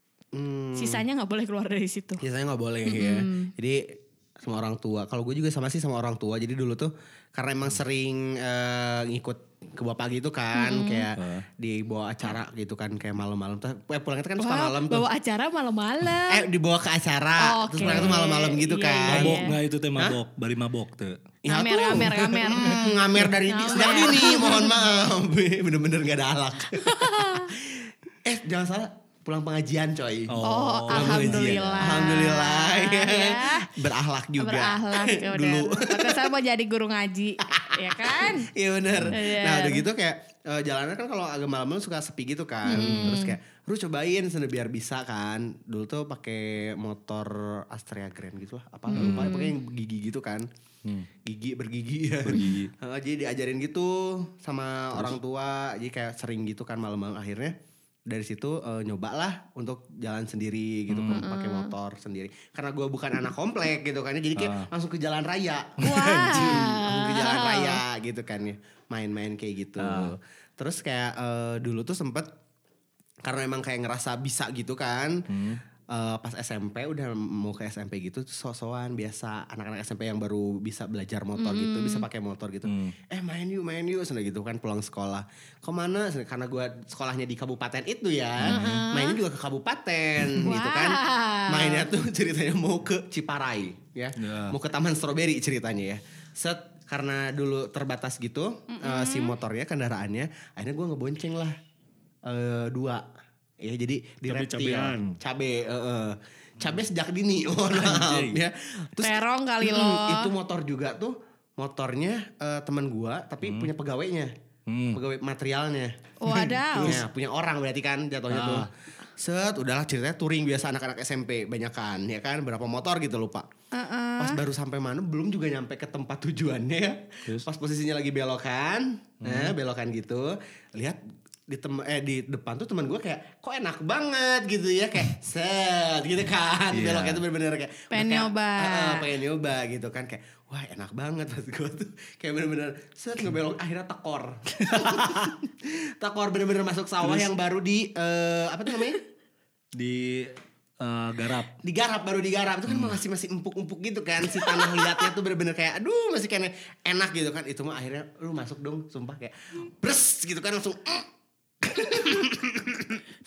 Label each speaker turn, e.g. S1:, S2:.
S1: Hmm,
S2: Sisanya nggak boleh keluar dari situ.
S1: biasanya nggak boleh ya. Jadi sama orang tua. Kalau gue juga sama sih sama orang tua. Jadi dulu tuh karena emang sering eh, ngikut ke bapak gitu kan, kayak dibawa acara gitu kan, kayak malam-malam. Tuh, Eh pulang itu kan suka
S2: Wah,
S1: malam tuh.
S2: bawa acara malam-malam.
S1: Eh dibawa ke acara, terus
S2: Oke.
S1: mereka tuh malam-malam gitu
S2: Iya,
S1: kan.
S3: Mabok
S2: Iya.
S3: nggak itu teh mabok, bari mabok teh.
S1: Ya
S2: Ngamer,
S1: tuh.
S2: ngamer, ngamer. Iya.
S1: Hmm, ngamer dari di- sejak dini, mohon maaf. Bener-bener gak ada alak. eh, jangan salah. Pulang pengajian coy.
S2: Oh,
S3: Orang
S2: alhamdulillah.
S3: Malaysia.
S1: Alhamdulillah.
S2: Ya.
S1: Berahlak juga.
S2: Berahlak ya udah.
S1: Dulu.
S2: Maka saya mau jadi guru ngaji, ya kan?
S1: Iya bener.
S2: Bener.
S1: Nah udah gitu kayak eh, jalannya kan kalau agak malam-malam suka sepi gitu kan. Terus kayak lu cobain sendiri biar bisa kan. Dulu tuh pakai motor Astrea Grand gitu lah. Apa lupa pakai yang gigi gitu kan. Gigi bergigi ya.
S3: Bergigi.
S1: Heeh, jadi diajarin gitu sama orang tua. Jadi kayak sering gitu kan malam-malam akhirnya dari situ eh, nyobalah untuk jalan sendiri gitu kan pakai motor sendiri karena gue bukan anak komplek gitu kan jadi kayak langsung ke jalan raya langsung ke jalan raya gitu kan ya main-main kayak gitu terus kayak eh, dulu tuh sempet karena emang kayak ngerasa bisa gitu kan eh, pas SMP udah mau ke SMP gitu sosokan biasa anak-anak SMP yang baru bisa belajar motor gitu bisa pakai motor gitu eh main yuk main yuk sudah gitu kan pulang sekolah kemana Sana, karena gue sekolahnya di kabupaten itu ya mainnya juga ke kabupaten gitu kan
S2: Wow.
S1: mainnya tuh ceritanya mau ke Ciparai ya
S3: Ya.
S1: mau ke Taman Stroberi ceritanya ya set karena dulu terbatas gitu eh, si motornya kendaraannya akhirnya gue ngebonceng lah eh, dua ya jadi di
S3: Cabe-cabean.
S1: reptil cabe eh, eh. cabe sejak dini mohon maaf ya
S2: Terong kali
S1: Mm,
S2: lo.
S1: itu motor juga tuh motornya eh, teman gua tapi punya pegawainya pegawai materialnya
S2: Wadaw.
S1: Punya, punya orang berarti kan jatuhnya tuh. Set, udahlah ceritanya touring biasa anak-anak SMP banyak kan, ya kan berapa motor gitu lupa. Pas baru sampai mana belum juga nyampe ke tempat tujuannya. ya. Pas posisinya lagi belokan,
S2: Hmm.
S1: nah belokan gitu, lihat di tem eh di depan tuh teman gue kayak kok enak banget gitu ya kayak set gitu kan beloknya tuh bener-bener kayak udah
S2: Iya. Pengen
S1: kayak,
S2: nyoba.
S1: "Ah, ah, pengen nyoba gitu kan kayak wah enak banget pas gue tuh kayak bener-bener set ngebelok akhirnya tekor tekor bener-bener masuk sawah yang baru di eh, apa tuh namanya
S3: di eh, garap
S1: digarap baru digarap itu kan masih masih empuk-empuk gitu kan si tanah liatnya tuh bener-bener kayak aduh masih kayak enak gitu kan itu mah akhirnya lu masuk dong sumpah kayak bres gitu kan langsung "Mm."